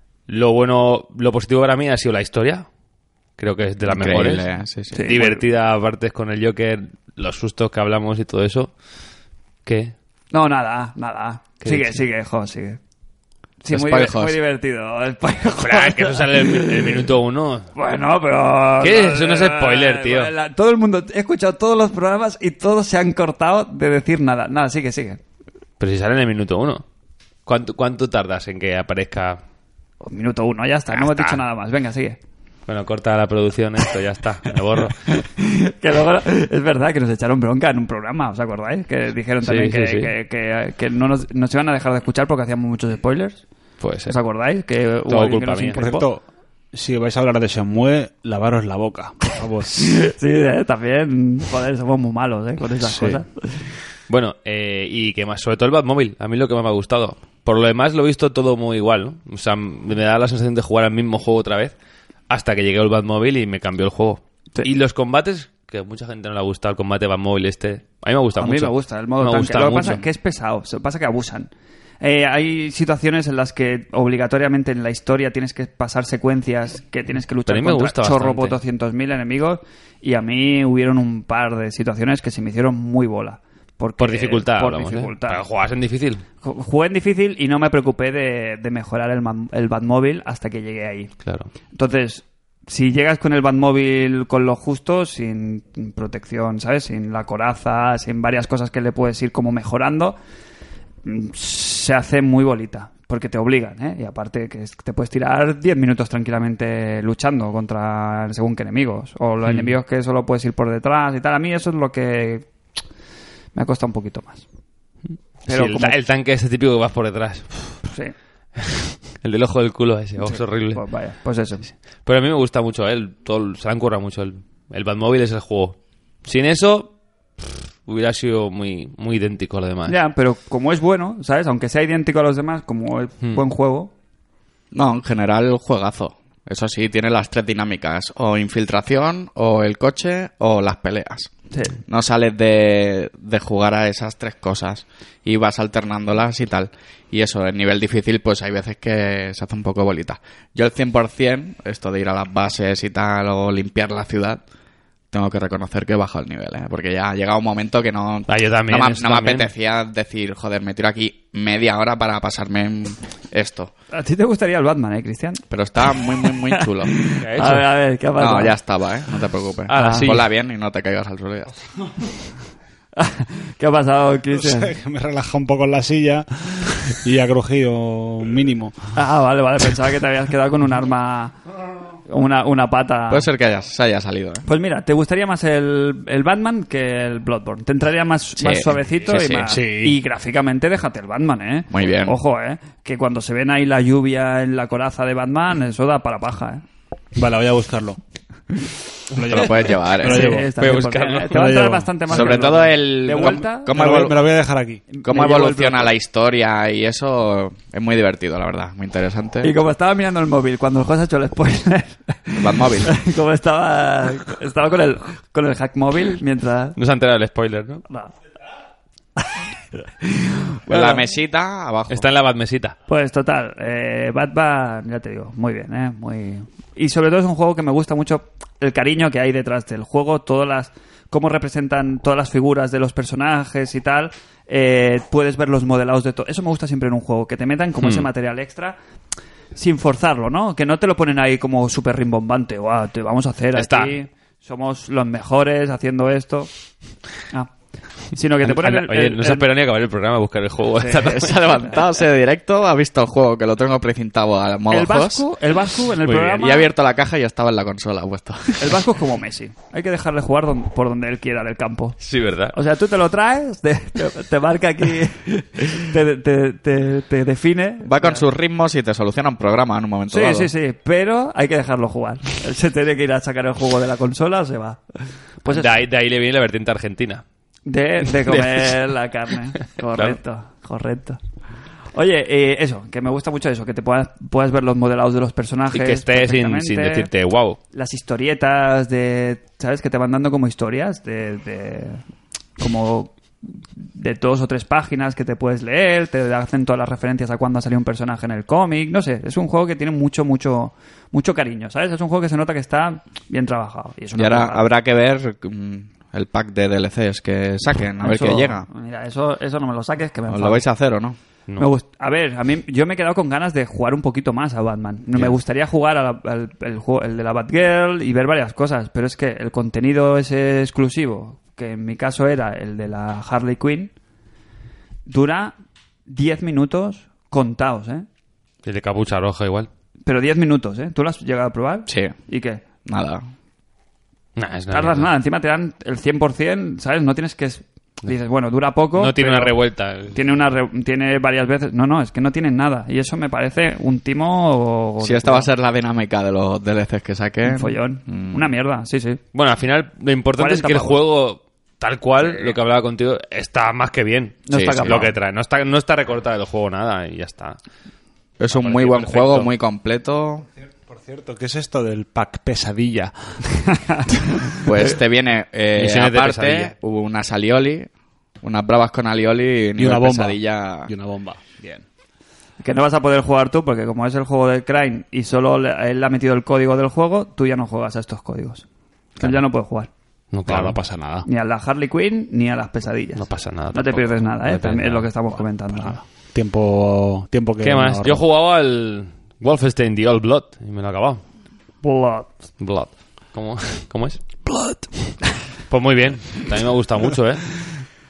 Lo bueno, lo positivo para mí ha sido la historia. Creo que es de las Increíble, mejores. ¿eh? Sí, sí. Sí. Divertida, aparte con el Joker, los sustos que hablamos y todo eso. ¿Qué? No, nada, nada. ¿Qué Sigue, dices? sigue, jo, sigue. Sí, muy, Spoil diver- host. muy divertido. el spoil host. Frank, que eso sale en el, minuto uno. Bueno, pero... eh, ¿Qué? Eso no es spoiler, tío. La- Todo el mundo... He escuchado todos los programas y todos se han cortado de decir nada. Nada, sigue, sigue. Pero si sale en el minuto uno. ¿Cuánto, cuánto tardas en que aparezca Oh, Minuto uno, ya está, no hemos dicho nada más. Venga, sigue. Bueno, corta la producción esto, ya está, me borro. que luego, es verdad que nos echaron bronca en un programa, ¿os acordáis? Que dijeron Sí, también que, sí, sí. que- que- que no nos, nos iban a dejar de escuchar porque hacíamos muchos spoilers. Pues ¿Os acordáis? Que hubo Todo alguien que culpa nos mía. Por increpó. cierto, si vais a hablar de Shenmue, lavaros la boca, por favor. Sí, eh, también, joder, somos muy malos eh, con esas Sí. cosas. Bueno, eh, y que más, sobre todo el Batmóvil, a mí es lo que más me ha gustado. Por lo demás lo he visto todo muy igual, ¿no? O sea, me da la sensación de jugar al mismo juego otra vez, hasta que llegué al Batmóvil y me cambió el juego. Sí. Y los combates, que a mucha gente no le ha gustado el combate Batmóvil este, a mí me ha A gustado mí mucho. me gusta el modo me ha tanque. gustado Lo que pasa mucho. es que es pesado, lo que pasa es que abusan. Eh, hay situaciones en las que obligatoriamente en la historia tienes que pasar secuencias que tienes que luchar Pero a mí me contra gusta chorro bastante. 800.000 enemigos y a mí hubieron un par de situaciones que se me hicieron muy bola. Porque- Por dificultad, por hablamos, ¿eh? dificultad. Pero jugabas en difícil. Ju- Jugué en difícil y no me preocupé de, de mejorar el, man- el Batmóvil hasta que llegué ahí. Claro. Entonces, si llegas con el Batmóvil con lo justo, sin protección, ¿sabes? Sin la coraza, sin varias cosas que le puedes ir como mejorando, mm, se hace muy bolita. Porque te obligan, ¿eh? Y aparte que es- te puedes tirar 10 minutos tranquilamente luchando contra según qué enemigos. O los enemigos que solo puedes ir por detrás y tal. A mí eso es lo que me ha costado un poquito más. Pero Sí, el, como- ta- el tanque ese típico que vas por detrás. Sí. El del ojo del culo ese, oh, es horrible. Pues vaya, pues eso. Pero a mí me gusta mucho él, todo, el- se le han currado mucho el, el Batmóvil es el juego. Sin eso pff, hubiera sido muy muy idéntico a lo demás. Ya, pero como es bueno, ¿sabes? Aunque sea idéntico a los demás, como es buen juego, No, en general, juegazo. Eso sí, tiene las tres dinámicas: o infiltración, o el coche, o las peleas. sí. No sales de, de jugar a esas tres cosas y vas alternándolas y tal. Y eso, en nivel difícil, pues hay veces que se hace un poco bolita. Yo el 100%, esto de ir a las bases y tal, o limpiar la ciudad, tengo que reconocer que he bajado el nivel, ¿eh? Porque ya ha llegado un momento que no... Ah, yo también, no me, eso no me también. apetecía decir, joder, me tiro aquí media hora para pasarme esto. A ti te gustaría el Batman, ¿eh, Cristian? Pero está muy, muy, muy chulo. ¿Qué ha hecho? A ver, a ver, ¿qué ha pasado? No, ya estaba, ¿eh? No te preocupes. Ahora sí. Ponla bien y no te caigas al suelo y ya está. ¿Qué ha pasado, O sea, Cristian? que me relaja un poco en la silla y ha crujido mínimo. Ah, vale, vale, pensaba que te habías quedado con un arma, una, una Ah. pata. Puede ser que haya- se haya salido, ¿eh? Pues mira, te gustaría más el, el Batman que el Bloodborne. Te entraría más, más suavecito sí, y sí, más. sí. Y gráficamente, déjate el Batman, ¿eh? Muy bien. Ojo, ¿eh? Que cuando se ven ahí la lluvia en la coraza de Batman, eso da para paja, ¿eh? Vale, voy a buscarlo. Me lo Te lo puedes llevar, Me lo ¿eh? llevo. está Voy a bien, porque, buscarlo. eh, Te va a Me lo entrar llevo. bastante más. Sobre que todo el... De vuelta. ¿Cómo, Me lo evol- voy- me lo voy a dejar aquí. cómo Me llevo el evoluciona Bloodborne. la historia y eso es muy divertido, la verdad. Muy interesante. Y como estaba mirando el móvil, cuando el juez ha hecho el spoiler, Batmóvil. como estaba, estaba con, el, con el hack móvil mientras... No se ha enterado el spoiler, ¿no? no. En la mesita, abajo. Está en la Batmesita. Pues total, eh, Batman, ya te digo, muy bien, ¿eh? Muy... Y sobre todo es un juego que me gusta mucho el cariño que hay detrás del juego, todas las... cómo representan todas las figuras de los personajes y tal, eh, puedes ver los modelados de todo. Eso me gusta siempre en un juego, que te metan como Hmm. ese material extra sin forzarlo, ¿no? Que no te lo ponen ahí como súper rimbombante, guau, te vamos a hacer Está. aquí, somos los mejores haciendo esto. Ah. Sino que te ponen el- Oye, el- no se ha el- esperado ni acabar el programa a buscar el juego. Se ha levantado, se ha directo, ha visto el juego, que lo tengo precintado al modo el host. vasco, el vasco en el Muy bien, programa Y ha abierto la caja y estaba en la consola puesto. El vasco es como Messi. Hay que dejarle jugar don- por donde él quiera del campo. Sí, ¿verdad? O sea, tú te lo traes, te, te- te marca aquí, te, te- te- te define. Va con sus ritmos y te soluciona un programa en un momento Sí, dado. sí, sí, pero hay que dejarlo jugar. Él se tiene que ir a sacar el juego de la consola o se va. Pues de, eso, ahí, de ahí le viene la vertiente argentina. de, de comer la carne. Correcto, correcto. Oye, eh, eso, que me gusta mucho eso, que te puedas, puedas ver los modelados de los personajes. Y que esté sin, sin perfectamente. decirte, wow. las historietas de sabes que te van dando como historias de, de- como de dos o tres páginas que te puedes leer te hacen todas las referencias a cuándo ha salido un personaje en el cómic no sé es un juego que tiene mucho mucho mucho cariño sabes es un juego que se nota que está bien trabajado y, es Y una ahora pasada. habrá que ver mm, el pack de DLCs que saquen, a ver Eso- qué llega. mira eso eso no me lo saques que me ¿Os enfado. lo vais a hacer o no? No. Me gust- a ver, a mí yo me he quedado con ganas de jugar un poquito más a Batman. Me gustaría jugar a la- al el juego, el de la Batgirl y ver varias cosas, pero es que el contenido ese exclusivo, que en mi caso era el de la Harley Quinn, dura 10 minutos contados, ¿eh? El de capucha roja igual. Pero 10 minutos, ¿eh? ¿Tú lo has llegado a probar? Sí. ¿Y qué? Nada. Nah, es una Tardas mierda. nada, encima te dan el 100%, ¿sabes? No tienes que... es- Dices, bueno, dura poco. No tiene pero una revuelta. Tiene, una re- tiene varias veces... No, no, es que no tienen nada. Y eso me parece un timo... Si esta va a ser la dinámica de los DLCs que saquen. Pues Un follón. Mm. Una mierda, sí, sí. Bueno, al final lo importante es 40 que el pavos. juego, tal cual, lo que hablaba contigo, está más que bien. No Sí, está sí. capaz. Lo que trae. No está, no está recortado el juego nada y ya está. Es un Me muy parece buen perfecto. juego, muy completo. Por cierto, ¿qué es esto del pack pesadilla? Pues te viene, eh, Misiones de pesadilla. aparte, hubo una alioli, unas bravas con alioli y, Y una bomba. pesadilla. Y una bomba. Bien. Que no vas a poder jugar tú, porque como es el juego de Crane y solo le- él ha metido el código del juego, tú ya no juegas a estos códigos. Tú ya no puedes jugar. No, Claro, no pasa nada. Ni a la Harley Quinn, ni a las pesadillas. No pasa nada No te tampoco. pierdes nada, No ¿eh? te pierdes También es lo nada. que estamos comentando. Tiempo, tiempo que... ¿Qué más? Yo jugaba al Wolfenstein The Old Blood y me lo he acabado. Blood. Blood. ¿Cómo, cómo es? Blood. Pues muy bien. También me gusta mucho, ¿eh?